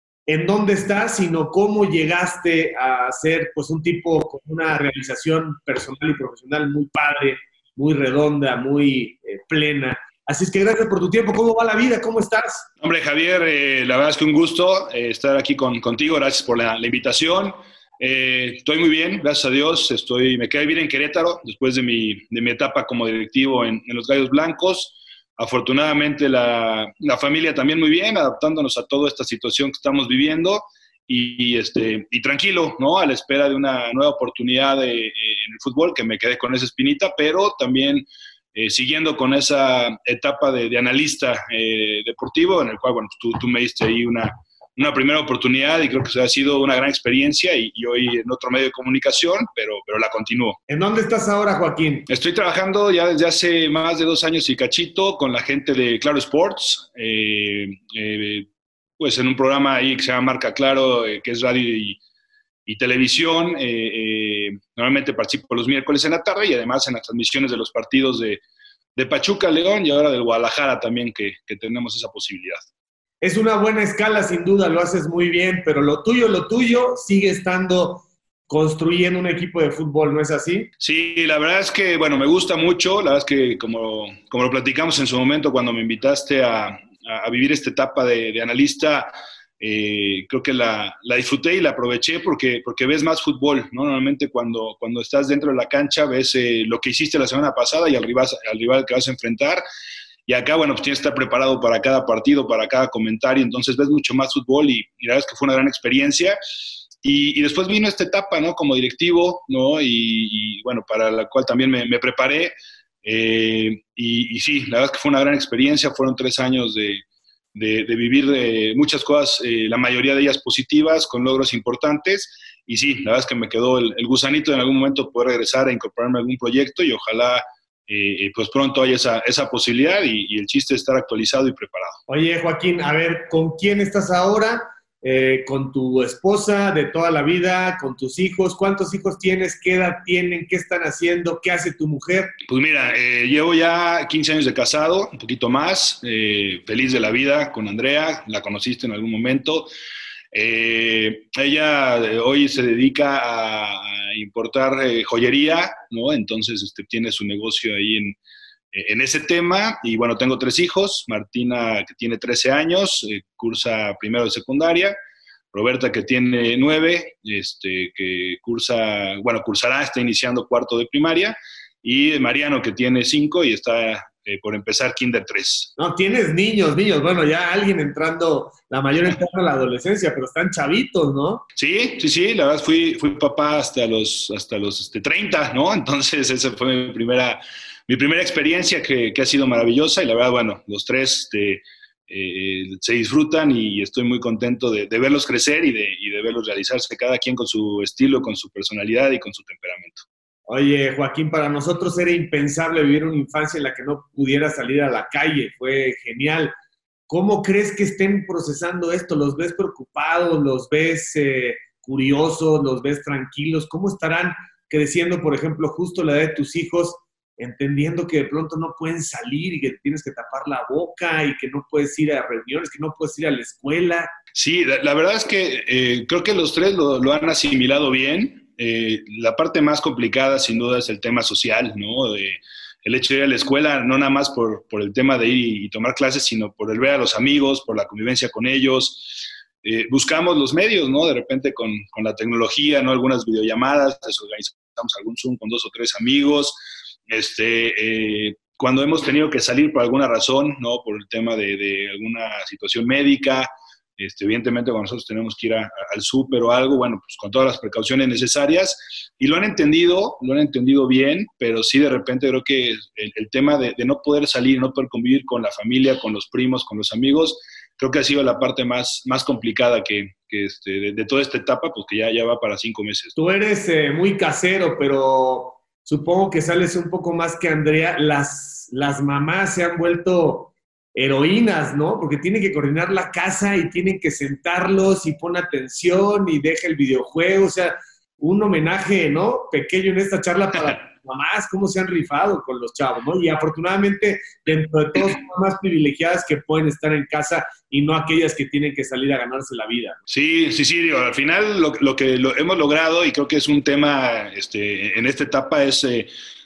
en dónde estás, sino cómo llegaste a ser pues un tipo con una realización personal y profesional muy padre, muy redonda, muy eh, plena. Así es que gracias por tu tiempo. ¿Cómo va la vida? ¿Cómo estás? Hombre, Javier, eh, la verdad es que un gusto eh, estar aquí con, contigo. Gracias por la, invitación. Estoy muy bien, gracias a Dios. Estoy, me quedé bien en Querétaro después de mi, de mi etapa como directivo en, en los Gallos Blancos. Afortunadamente la, la, familia también muy bien, adaptándonos a toda esta situación que estamos viviendo y, este, y tranquilo, ¿no? A la espera de una nueva oportunidad de, en el fútbol, que me quedé con esa espinita, pero también eh, siguiendo con esa etapa de, de analista eh, deportivo, en el cual, bueno, tú, tú me diste ahí una, una primera oportunidad y creo que ha sido una gran experiencia y, hoy en otro medio de comunicación, pero, pero la continúo. ¿En dónde estás ahora, Joaquín? Estoy trabajando ya desde hace más de dos años y cachito con la gente de Claro Sports, eh, eh, pues en un programa ahí que se llama Marca Claro, eh, que es radio y, televisión. normalmente participo los miércoles en la tarde y además en las transmisiones de los partidos de, de Pachuca, León y ahora del Guadalajara también que, que tenemos esa posibilidad es una buena escala, sin duda, lo haces muy bien, pero lo tuyo, lo tuyo sigue estando construyendo un equipo de fútbol, ¿no es así? Sí, la verdad es que, bueno, me gusta mucho, la verdad es que como, como lo platicamos en su momento cuando me invitaste a, vivir esta etapa de, analista, eh, creo que la, la, disfruté y la aproveché porque, porque ves más fútbol, ¿no? Normalmente cuando, cuando estás dentro de la cancha ves eh, lo que hiciste la semana pasada y al rival, al rival que vas a enfrentar y acá, bueno, pues tienes que estar preparado para cada partido, para cada comentario, entonces ves mucho más fútbol y, y la verdad es que fue una gran experiencia. Y, y, después vino esta etapa, ¿no? Como directivo, ¿no? Y, y bueno, para la cual también me, me preparé. Eh, y, sí, la verdad es que fue una gran experiencia, fueron tres años de, de, de vivir de muchas cosas, eh, la mayoría de ellas positivas, con logros importantes. Y sí, la verdad es que me quedó el, el gusanito de en algún momento poder regresar a incorporarme a algún proyecto y ojalá eh, pues pronto hay esa, esa posibilidad y, el chiste es estar actualizado y preparado. Oye, Joaquín, a ver, ¿con quién estás ahora? Eh, ¿Con tu esposa de toda la vida? ¿Con tus hijos? ¿Cuántos hijos tienes? ¿Qué edad tienen? ¿Qué están haciendo? ¿Qué hace tu mujer? Pues mira, eh, llevo ya 15 años de casado, un poquito más, feliz de la vida con Andrea, la conociste en algún momento. Eh, ella eh, hoy se dedica a, importar eh, joyería, ¿no? Entonces este, tiene su negocio ahí en, en, ese tema. Y bueno, tengo tres hijos. Martina, que tiene 13 años, cursa primero de secundaria. Roberta, que tiene 9, este, que cursa, bueno, cursará, está iniciando cuarto de primaria. Y Mariano, que tiene 5 y está eh, por empezar Kinder 3. No, tienes niños, niños. Bueno, ya alguien entrando, la mayor entrando a la adolescencia, pero están chavitos, ¿no? Sí, sí, sí. La verdad fui, fui papá hasta los, hasta los este, 30, ¿no? Entonces esa fue mi primera, mi primera experiencia que, que ha sido maravillosa y la verdad, bueno, los tres este, eh, se disfrutan y estoy muy contento de, de verlos crecer y de, y de verlos realizarse, cada quien con su estilo, con su personalidad y con su temperamento. Oye, Joaquín, para nosotros era impensable vivir una infancia en la que no pudiera salir a la calle. Fue genial. ¿Cómo crees que estén procesando esto? ¿Los ves preocupados? ¿Los ves eh, curiosos? ¿Los ves tranquilos? ¿Cómo estarán creciendo, por ejemplo, justo la edad de tus hijos, entendiendo que de pronto no pueden salir y que tienes que tapar la boca y que no puedes ir a reuniones, que no puedes ir a la escuela? Sí, la, verdad es que eh, creo que los tres lo, lo han asimilado bien eh, la parte más complicada sin duda es el tema social, ¿no? De, el hecho de ir a la escuela, no nada más por, por el tema de ir y, tomar clases, sino por el ver a los amigos, por la convivencia con ellos. Eh, buscamos los medios, ¿no? De repente con, con, la tecnología, ¿no? Algunas videollamadas, organizamos algún Zoom con dos o tres amigos. Este, eh, cuando hemos tenido que salir por alguna razón, ¿no? Por el tema de, de alguna situación médica, este, evidentemente, cuando nosotros tenemos que ir al súper o algo, bueno, pues con todas las precauciones necesarias. Y lo han entendido, lo han entendido bien, pero sí de repente creo que el, tema de, no poder salir, no poder convivir con la familia, con los primos, con los amigos, creo que ha sido la parte más, más complicada que, que este, de, toda esta etapa, porque ya, ya va para cinco meses. Tú eres eh, muy casero, pero supongo que sales un poco más que Andrea. Las, las mamás se han vuelto heroínas, ¿no? Porque tienen que coordinar la casa y tienen que sentarlos y pon atención y deja el videojuego. O sea, un homenaje, ¿no? Pequeño en esta charla para mamás, cómo se han rifado con los chavos, ¿no? Y afortunadamente, dentro de todos, son más privilegiadas que pueden estar en casa y no aquellas que tienen que salir a ganarse la vida. Sí, sí, sí, al final lo, que hemos logrado, y creo que es un tema este, en esta etapa, es eh,